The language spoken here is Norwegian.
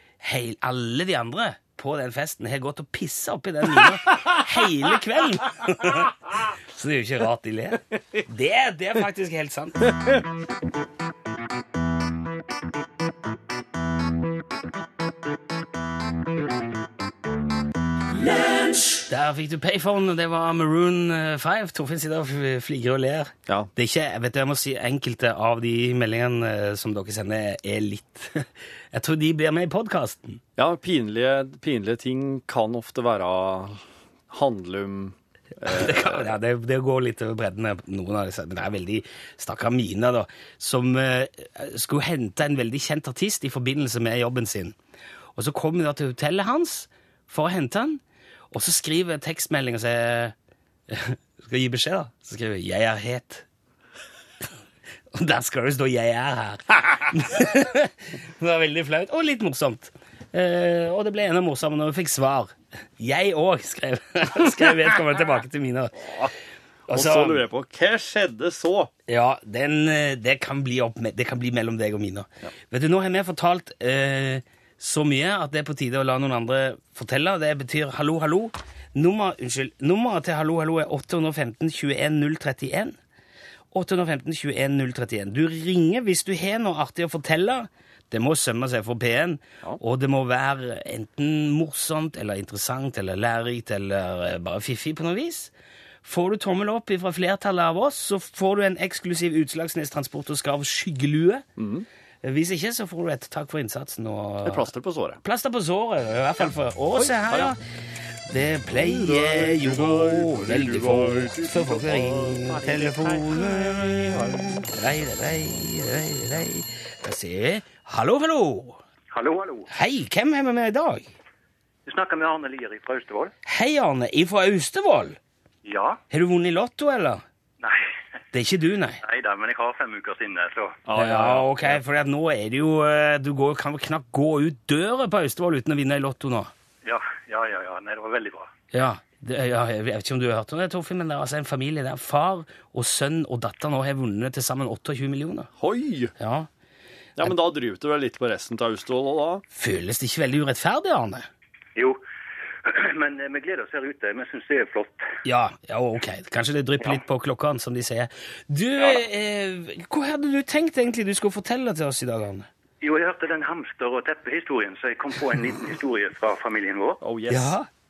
heil, alle de andre på den festen har gått og pissa oppi den mina hele kvelden. Så det er jo ikke rart de ler. Det, det er faktisk helt sant. Der fikk du payphone, og det var Maroon 5. Torfinn sitter og f- flirer og ler. Ja. Det er ikke, vet du, jeg må si Enkelte av de meldingene eh, som dere sender, er litt Jeg tror de blir med i podkasten. ja pinlige, pinlige ting kan ofte være handle om Det, kan, ja, det, det går litt over bredden, av noen av disse, men det er veldig Stakkar Mina, da, som eh, skulle hente en veldig kjent artist i forbindelse med jobben sin. Og så kom hun da til hotellet hans for å hente han, og så skriver jeg en tekstmelding og sier Skal gi beskjed, da? Så skriver jeg 'Jeg er het'. Og der skal det stå 'Jeg er her'. det var veldig flaut, og litt morsomt. Eh, og det ble enda morsommere når vi fikk svar. Jeg òg, skrev, skrev vedkommende tilbake til Mina. Og Altså- så lurer jeg på hva skjedde så? Ja, den, eh, det, kan bli opp, det kan bli mellom deg og Mina. Vet du, Nå har vi fortalt eh, så mye at det er på tide å la noen andre fortelle. Det betyr hallo, hallo. Nummer, unnskyld, nummeret til hallo, hallo er 815 21 031. 815 21 031. Du ringer hvis du har noe artig å fortelle. Det må sømme seg for P1, og det må være enten morsomt eller interessant eller lærerikt eller eh, bare fiffig på noe vis. Får du tommel opp fra flertallet av oss, så får du en eksklusiv Utslagsnes Transport og Skarv skyggelue. Hvis ikke, så får du et takk for innsatsen og Det er plaster på såret. Plaster på såret, i hvert fall for Å, se her, ja. Det pleier jo å gå veldig fort, så folk ringer telefonen Rei, rei, rei, rei. Da sier vi hallo, hallo. Hallo, hallo. Hei, hvem er vi med i dag? Du snakker med Arne Lier fra Austevoll? Hei, Arne, ifra Austevoll. Ja. Har du vunnet i Lotto, eller? Nei. Det er ikke du, nei. Nei da, men jeg har fem ukers inne, så Ah. Ja, ok, for at nå er det jo eh, Du går, kan vel knapt gå ut døra på Austevoll uten å vinne i Lotto nå. Ja, ja, ja. ja. Nei, det var veldig bra. Ja, det, ja, jeg vet ikke om du har hørt om det, Torfinn, men det er altså en familie der far og sønn og datter nå har vunnet til sammen 28 millioner. Hoi! Ja. Ja, men da driver du vel litt på resten av Austevoll og da? Føles det ikke veldig urettferdig, Arne? Jo. Men eh, vi gleder oss her ute. Vi syns det er flott. Ja, ja ok. Kanskje det drypper litt på klokkene, som de sier. Du, eh, hva hadde du tenkt egentlig du skulle fortelle til oss i dag, Arne? Jo, jeg hørte den hamster- og teppehistorien, så jeg kom på en liten historie fra familien vår. Oh yes.